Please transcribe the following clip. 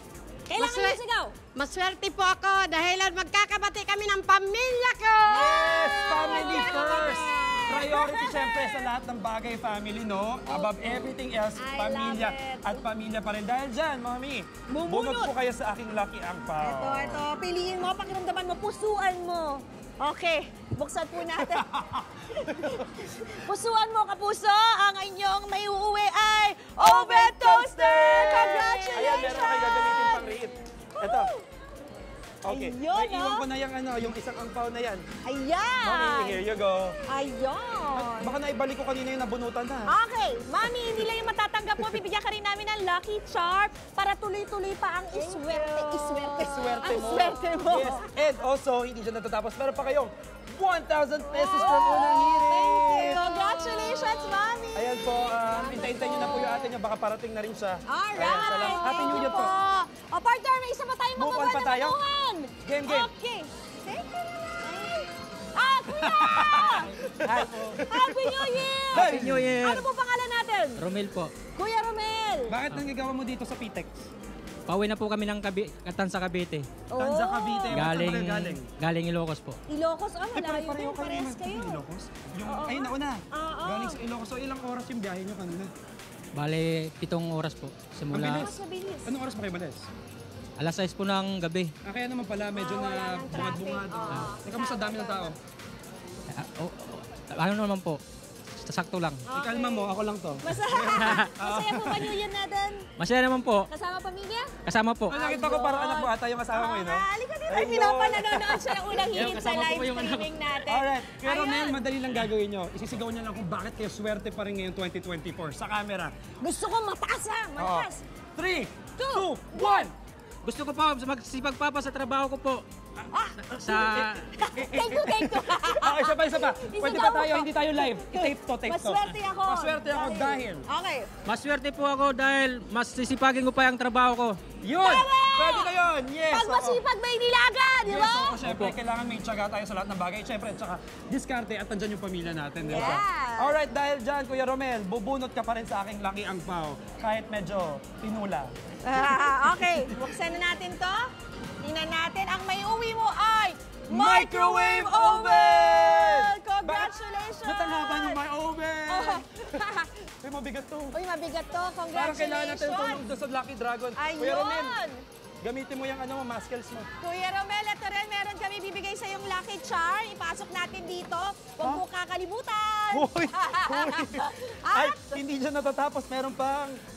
Kailangan Maswer- nyo isigaw. Maswerte po ako dahil magkakabati kami ng pamilya ko. Yes! Family first! Priority syempre sa lahat ng bagay family, no? Above everything else, I pamilya. love it. At pamilya pa rin. Dahil dyan, mami, Bumunot. bunot po kayo sa aking lucky angpaw. Ito, ito. Piliin mo, pakiramdaman mo, pusuan mo. Okay, buksan po natin. pusuan mo, kapuso. Ang inyong may uuwi ay Oven Okay. Ayun, May iwan ah. ko na yung, ano, yung isang angpaw na yan. Ayan! Mami, here you go. Ayun! Baka naibalik ko kanina yung nabunutan na. Okay, Mami, hindi lang yung matatanggap mo. Bibigyan ka rin namin ng Lucky Charm para tuloy-tuloy pa ang iswerte. Iswerte. Swerte ang mo. swerte mo. Yes. And also, hindi dyan natatapos. Meron pa kayong 1,000 pesos from unang hirit. Congratulations, Mami! Ayan po, um, hintay-hintay nyo na po yung ate nyo. Baka parating na rin siya. Alright! Ayan, salamat. Happy New Year po. O, partner, may isa pa tayong pa na tayo? matungan. Game, game. Okay. Thank you naman. Ah, kuya! Happy New Year! Happy New Year! Ano po pangalan natin? Romel po. Kuya Romel. Bakit nanggagawa mo dito sa Pitex? Pauwi na po kami ng Kabi Katansa Cavite. Tanza Oh. Cavite. Saan Galing, galing? galing Ilocos po. Ilocos, ah, Ay, malayo pare-pareho din. kayo. Parehas kayo. Ilocos? Yung, ay, nauna. Oo. Galing sa Ilocos. So, ilang oras yung biyahe nyo kanina? Bale, pitong oras po. Ang Simula bilis. Mas mabilis. Anong oras pa kayo balis? alas 6 po ng gabi. Ah, kaya naman pala, medyo Ah, wala na ng traffic. bungad-bungad. Oo. Ah. Kamusta dami ng tao? Ah, oh, oh, ano naman po, sakto lang. Ikalma mo, ako lang to. Masaya. Masaya po ba New Year natin? Masaya naman po. Kasama pamilya? Kasama po. Ay, nakita ko parang anak mo ata yung kasama mo, eh, no? Ah, halika dito. Ay, pinapanonood siya ng unang hirit sa live yung streaming natin. Alright. Pero men, madali lang gagawin nyo. Isisigaw nyo lang kung bakit kayo swerte pa rin ngayon 2024 sa camera. Gusto ko mataas ha, mataas. 3, 2, 1! Gusto ko po magsipag papa sa trabaho ko po. Sa Thank you, thank you. Ah, isa pa, isa pa. Pwede pa tayo, hindi tayo live. I-tape to, tape to. Maswerte ako. Maswerte ako dahil. Okay. maswerte po ako dahil mas sisipagin ko pa yung trabaho ko. Yun! Pwede na yun! Yes! Pag masipag may nilaga, di Yes, ba? oo, syempre, kailangan may tsaga tayo sa lahat ng bagay. Syempre, tsaka diskarte at nandyan yung pamilya natin. di ba? Yes. Alright, dahil dyan, Kuya Romel, bubunot ka pa rin sa aking laki angpaw. Kahit medyo pinula. Ah, okay, buksan na natin to. Tingnan natin, ang may uwi mo ay Microwave oven! Congratulations! Ba't ang haba ng my oven? Oh. Uy, mabigat to. Uy, mabigat to. Parang kailangan natin Congratulations! tulong doon sa Lucky Dragon. Kuya Romel, Ayun! gamitin mo yung ano muscles mo. Kuya Romel, ito rin, meron kami bibigay sa yung Lucky Char. Ipasok natin dito. Huwag mo kakalimutan. Hoy! Hoy! Ay, hindi dyan natatapos. Meron pang...